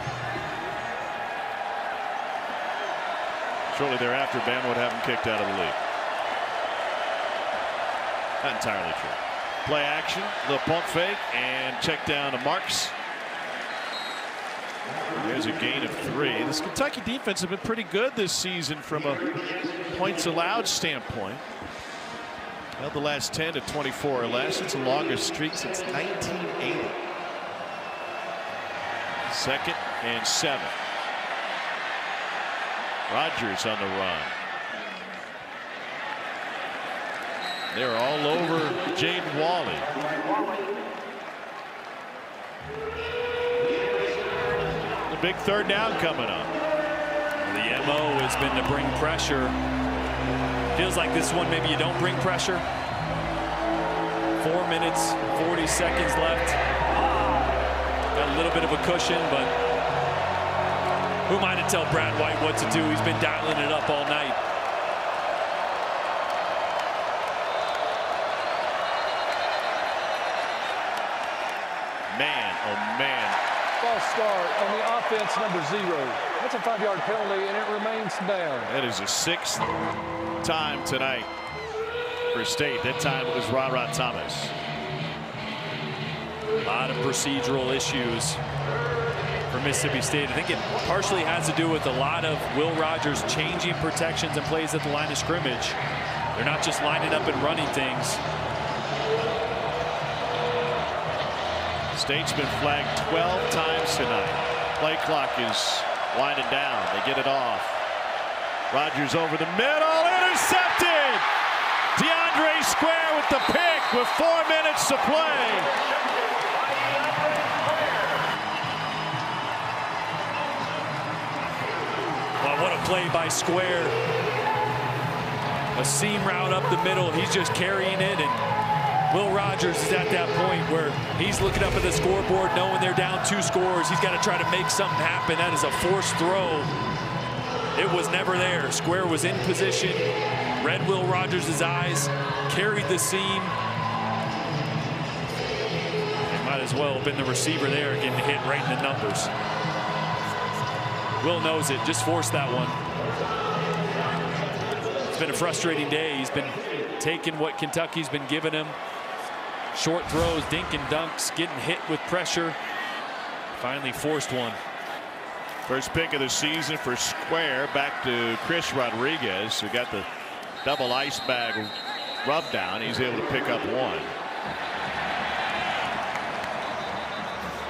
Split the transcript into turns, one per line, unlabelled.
Shortly thereafter, Bama would have him kicked out of the league. Not entirely true. Play action, little pump fake, and check down to Marks. There's a gain of three. This Kentucky defense has been pretty good this season from a points allowed standpoint. Held the last 10 to 24 or less. It's the longest streak since 1980. Second and seven. Rogers on the run. They're all over Jaden Walley. The big third down coming up.
The MO has been to bring pressure. Feels like this one maybe you don't bring pressure. Four minutes, 40 seconds left. Got a little bit of a cushion, but who am I to tell Brad White what to do? He's been dialing it up all night.
Man, oh man.
False start on the offense, number zero. That's a five-yard penalty, and it remains down.
That is the sixth time tonight for State. That time it was Ra Thomas.
A lot of procedural issues for Mississippi State. I think it partially has to do with a lot of Will Rogers changing protections and plays at the line of scrimmage. They're not just lining up and running things.
State's been flagged 12 times tonight. Play clock is winding down. They get it off. Rogers over the middle, intercepted. DeAndre Square with the pick with four minutes to play.
Well, what a play by Square. A seam route up the middle. He's just carrying it and Will Rogers is at that point where he's looking up at the scoreboard knowing they're down two scores. He's got to try to make something happen. That is a forced throw. It was never there. Square was in position, read Will Rogers' eyes, carried the seam. It might as well have been the receiver there getting hit right in the numbers. Will knows it, just forced that one. It's been a frustrating day. He's been taking what Kentucky's been giving him. Short throws, dink and dunks, getting hit with pressure. Finally forced one.
First pick of the season for Square. Back to Chris Rodriguez, who got the double ice bag rub down. He's able to pick up one.